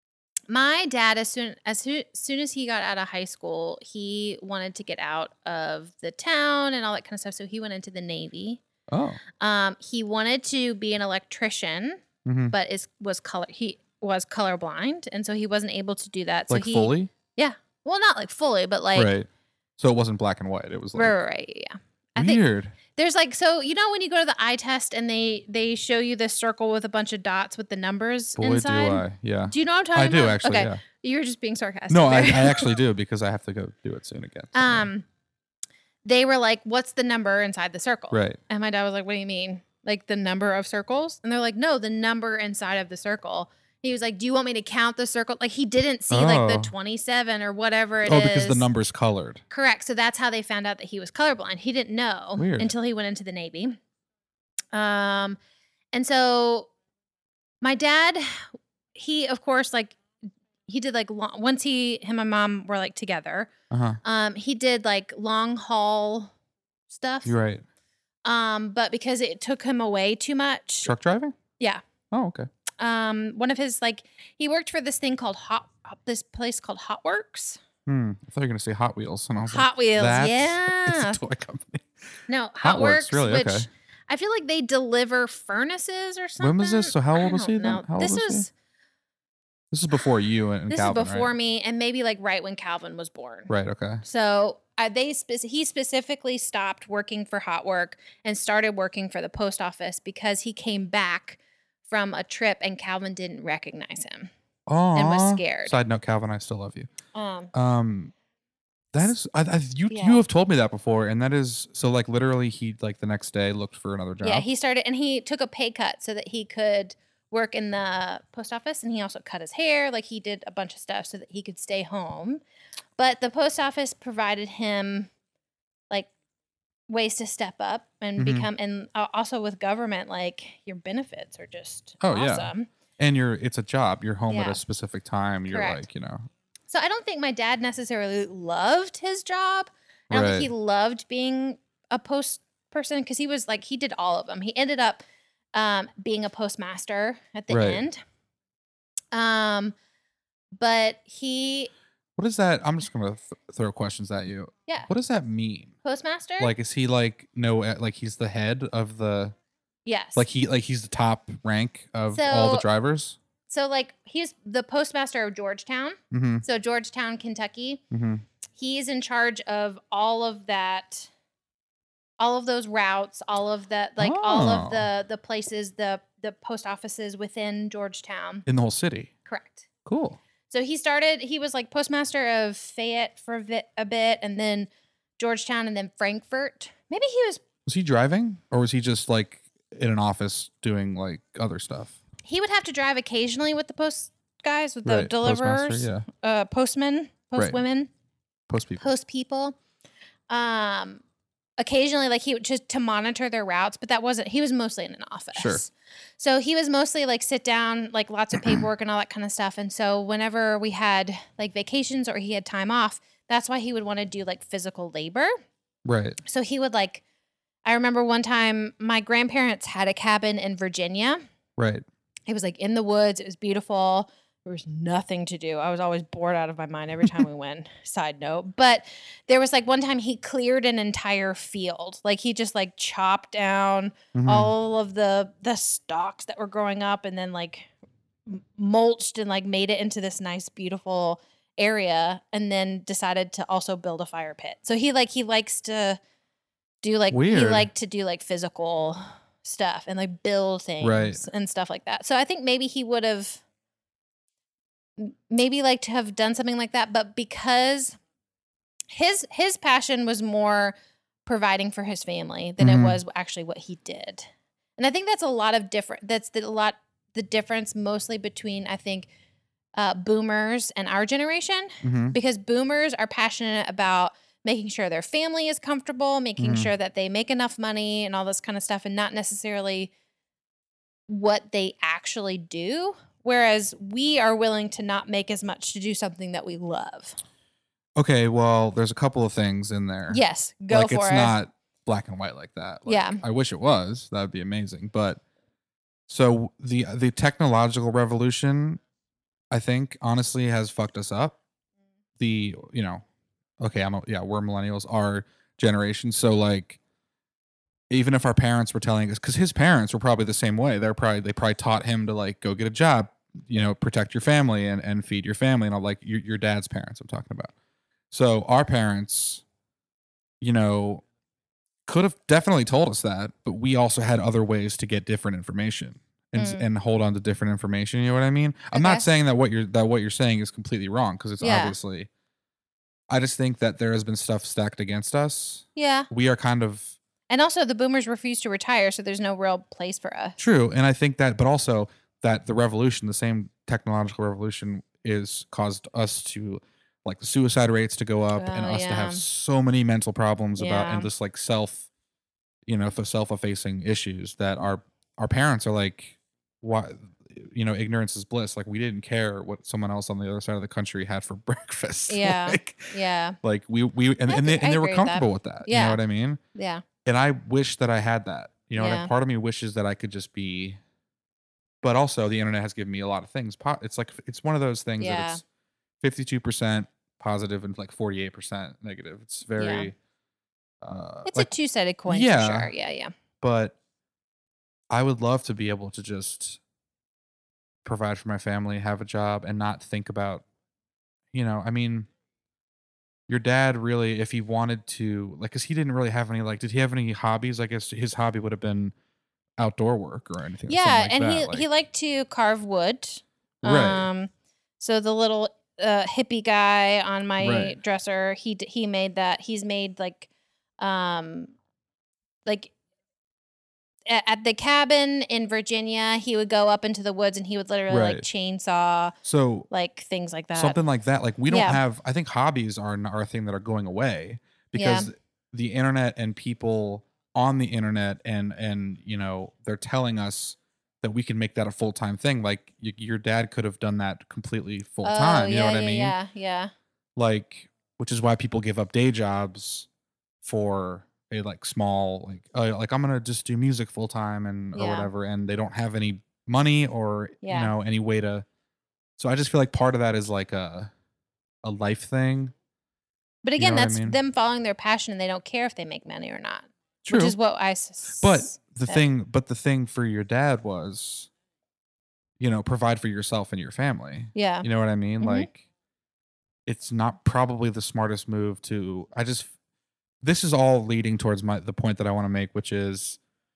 my dad as soon as soon, soon as he got out of high school, he wanted to get out of the town and all that kind of stuff, so he went into the navy. Oh, Um he wanted to be an electrician, mm-hmm. but is was color he was colorblind and so he wasn't able to do that. like so he fully, Well, not like fully, but like right? So it wasn't black and white. It was like right, right, right, yeah. I think weird. there's like so you know when you go to the eye test and they they show you this circle with a bunch of dots with the numbers Boy, inside. do I! Yeah, Do you know what I'm talking I do about? actually. Okay. Yeah. You were just being sarcastic. No, I, I there. actually do because I have to go do it soon again. so, yeah. um they were like, What's the number inside the circle? right. And my dad was like, What do you mean? Like the number of circles? And they're like, No, the number inside of the circle. He was like, Do you want me to count the circle? Like he didn't see like Oh. the twenty seven or whatever it is. Oh, because the number's colored. Correct. So that's how they found out that he was colorblind. He didn't know Weird. until he went into the Navy. Um, and so my dad, he of course like he did like long, once he him and my mom were like together. Uh huh. Um, he did like long haul stuff. You're right. Um, but because it took him away too much, Truck driving. Yeah. Oh, okay. um, one of his like he worked for this thing called Hot this place called Hot Works, Hmm. I thought you were gonna say Hot Wheels, and I was like, Hot Wheels. That's, yeah, It's a toy company. No, Hot, Hot Works, Works, really? which Okay. I feel like they deliver furnaces or something. When was this? So how old I was he don't then? know. How old this was he? was This is before you and this Calvin, is before right? me, and maybe like right when Calvin was born. Right. Okay. So uh, they spec- he specifically stopped working for Hot Work and started working for the post office because he came back from a trip and Calvin didn't recognize him. Oh. was scared. Side note, Calvin, I still love you. Um, Um, that is, I, I, you Yeah. you have told me that before, and that is so. Like literally, he like the next day looked for another job. yeah, he started and he took a pay cut so that he could work in the post office and he also cut his hair like he did a bunch of stuff so that he could stay home. But the post office provided him like ways to step up and Mhm. become and uh, also with government like your benefits are just Oh, yeah. awesome. and you're it's a job. You're home at Yeah. a specific time. You're Correct. like you know. So I don't think my dad necessarily loved his job. I don't Right. think he loved being a post person because he was like he did all of them. He ended up um, being a postmaster at the Right. end. Um, but he What is that? I'm just gonna th- throw questions at you. Yeah. What does that mean? postmaster Like, is he like no? eh, Like he's the head of the yes like he like he's the top rank of all the So- drivers. so like he's the postmaster of Georgetown. Mm-hmm. So Georgetown, Kentucky. Mm-hmm. He's in charge of all of that all of those routes all of the like all Oh. of the the places the the post offices within georgetown In the whole city. correct Cool. so he started he was like postmaster of fayette for a bit, a bit and then georgetown and then frankfurt maybe he was Was he driving or was he just like in an office doing like other stuff? he would have to drive occasionally with the post guys with the Right, postmaster, deliverers yeah. uh postmen Right. postwomen Post people. post people. Um, occasionally, like he would just to monitor their routes, but that wasn't. He was mostly in an office. Sure. So he was mostly like sit down, like lots of paperwork and all that kind of stuff. And so whenever we had like vacations or he had time off, that's why he would want to do like physical labor. right. So he would like. I remember one time my grandparents had a cabin in Virginia. Right. It was like in the woods. It was beautiful. There was nothing to do. I was always bored out of my mind every time we went. Side note, but there was like one time he cleared an entire field. Like he just like chopped down Mhm. all of the the stalks that were growing up and then like m- mulched and like made it into this nice beautiful area and then decided to also build a fire pit. So he like he likes to do like he Weird. liked to do like physical stuff and like build things Right. and stuff like that. So I think maybe he would have maybe like to have done something like that, but because his his passion was more providing for his family than Mhm. it was actually what he did. And I think that's a lot of different that's the, a lot the difference mostly between I think uh, boomers and our generation Mm-hmm. because boomers are passionate about making sure their family is comfortable, making Mhm. sure that they make enough money and all this kind of stuff, and not necessarily what they actually do. Whereas we are willing to not make as much to do something that we love. Okay, well, there's a couple of things in there. Yes, go like for it's it. not black and white like that. Like, Yeah. I wish it was. That would be amazing. But so the the technological revolution, I think, honestly, has fucked us up. The you know, okay, I'm a, yeah, we're millennials, our generation. So like, even if our parents were telling us, because his parents were probably the same way. They're probably they probably taught him to like go get a job, you know, protect your family and and feed your family and all like your your dad's parents. I'm talking about. So our parents you know, could have definitely told us that, but we also had other ways to get different information and s Mm. and hold on to different information. You know what I mean? I'm Okay. not saying that what you're that what you're saying is completely wrong because it's Yeah. obviously. I just think that there has been stuff stacked against us. yeah. We are kind of And also, the boomers refuse to retire, so there's no real place for us. True, and I think that, but also that the revolution, the same technological revolution, is caused us to like the suicide rates to go up, and Oh, us to yeah. have so many mental problems about Yeah. and just like self, you know, self effacing issues that our our parents are like, why, you know, ignorance is bliss. Like we didn't care what someone else on the other side of the country had for breakfast. Yeah. like, Yeah. like we we and, I and they think- I and they were agree with that. comfortable with that. You Yeah. know what I mean? Yeah. and I wish that I had that. You know, Yeah. and part of me wishes that I could just be. But also, the internet has given me a lot of things. Po- It's like it's one of those things Yeah. that it's fifty-two percent positive and like forty-eight percent negative. It's very. Uh, It's like, a two sided coin yeah. for sure. Yeah. Yeah. but I would love to be able to just provide for my family, have a job, and not think about, you know, I mean, your dad really, if he wanted to, like, because he didn't really have any, like, did he have any hobbies? I guess his hobby would have been outdoor work or anything. something Yeah. like and he, that, he like- liked to carve wood. right. Um, so the little uh, hippie guy on my Right. dresser, he d- he made that. He's made like, um, like a- at the cabin in Virginia, he would go up into the woods and he would literally like Right. chainsaw So like things like that. something like that. Like we don't Yeah. have. I think hobbies are n- are a thing that are going away because the internet and people on the internet and and you know they're telling us that we can make that a full time thing. Like y- your dad could have done that completely full Oh, time. you know yeah, what I yeah, mean? Yeah, yeah. Like which is why people give up day jobs for a like small like uh, like I'm gonna just do music full time and or Yeah. whatever, and they don't have any money or Yeah. you know any way to. So I just feel like part of that is like a a life thing. But You again, know what I that's mean? them following their passion, and they don't care if they make money or not, True, which is what I. s- but the yeah. thing, but the thing for your dad was, you know, provide for yourself and your family. yeah, You know what I mean? Mhm. Like, it's not probably the smartest move to. I just, this is all leading towards my the point that I want to make, which is,